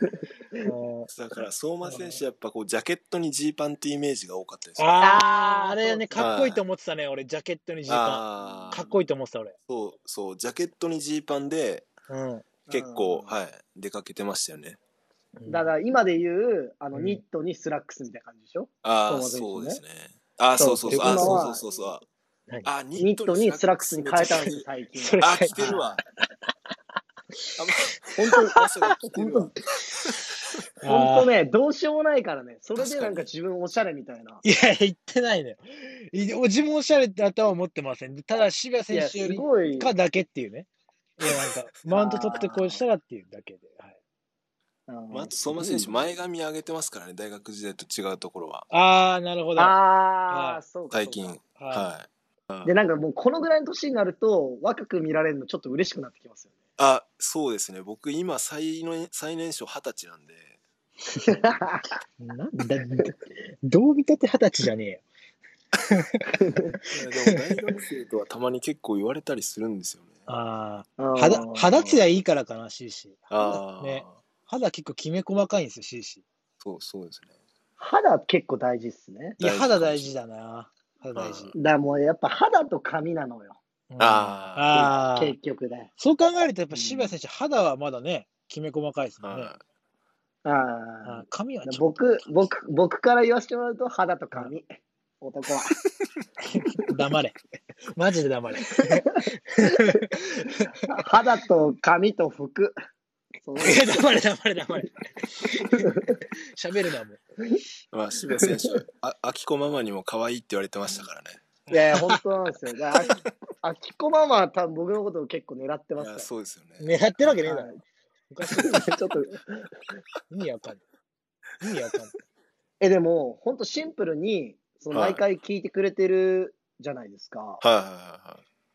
うんだから相馬選手やっぱこうジャケットにジーパンってイメージが多かったですよ。ああ、あれそうでね、すかっこいいと思ってたね、俺、ジャケットにジーパン。あーかっこいいと思ってた、俺。そうそう、ジャケットにジーパンでうん。 結う構、んはい、出かけてましたよね。だから今で言う、あの、うんニットにスラックスみたいな感じでしょあ相あ、そう馬で選すね。ああ、そそううそうそでう。あ今そうはそうそうそう。何あニットにスラックスに変えたんですよ、めっ 最近。それちゃあ、着てるわ。あ、本当に まあ、それ着て本る当わ。本当ね。ね、どうしようもないからね、それでなん確かかに自分おしゃれみたいな。いや、言ってないのよ。い自分おしゃれだとは思ってません。ただ、渋谷い選や、手すよりごい。かだけっていうね。いや、なんか、マウント取ってこうしたらっていうだけで。はい、まああ、あと相馬選手、前髪上げてますからね、大学時代と違うところは。ああ、なるほど。はあはあ、いそうか。最そう近か。いはい。で、なんかもうこのぐらいの年になると、若く見られるのちょっと嬉しくなってきますよあ、そうですね。僕、今、最年最年少二十歳なんで。ね。なんだ、どう見たって二十歳じゃねえよ。いやでも、大学生とはたまに結構言われたりするんですよ ね。あうんあ、肌、肌つやいいからかな、シーシー。ああ、ね。肌結構きめ細かいんですよ、シーシー。そう、そうですね。肌結構大事っすね。いや、大事肌大事だな。肌大事。うんだからもうやっぱ肌と髪なのよ。うんああー結局ね。そう考えると、やっぱ渋谷選手、肌はまだね、きめ細かいですもんね。はあああー髪はちょっと僕、僕、僕から言わせてもらうと肌と髪。男は。黙 れ。マジで黙れ。肌と髪と服。そのいや黙れ、黙れ、黙れ。 喋るな、もう。い。まあ、渋谷選手、あ、 あきこママにも可愛いって言われてましたからね。いやいや、 本当なんですよ。だからああきこママは多分僕のことを結構狙ってまいすやかそうですよね。狙ってるわけねえら。だはろ。いおかしい。ちょっと、意味わかんない。意味わかんない。え、でも、本当シンプルに、そのはい毎回聞いてくれてるじゃないですか。はいはいはいは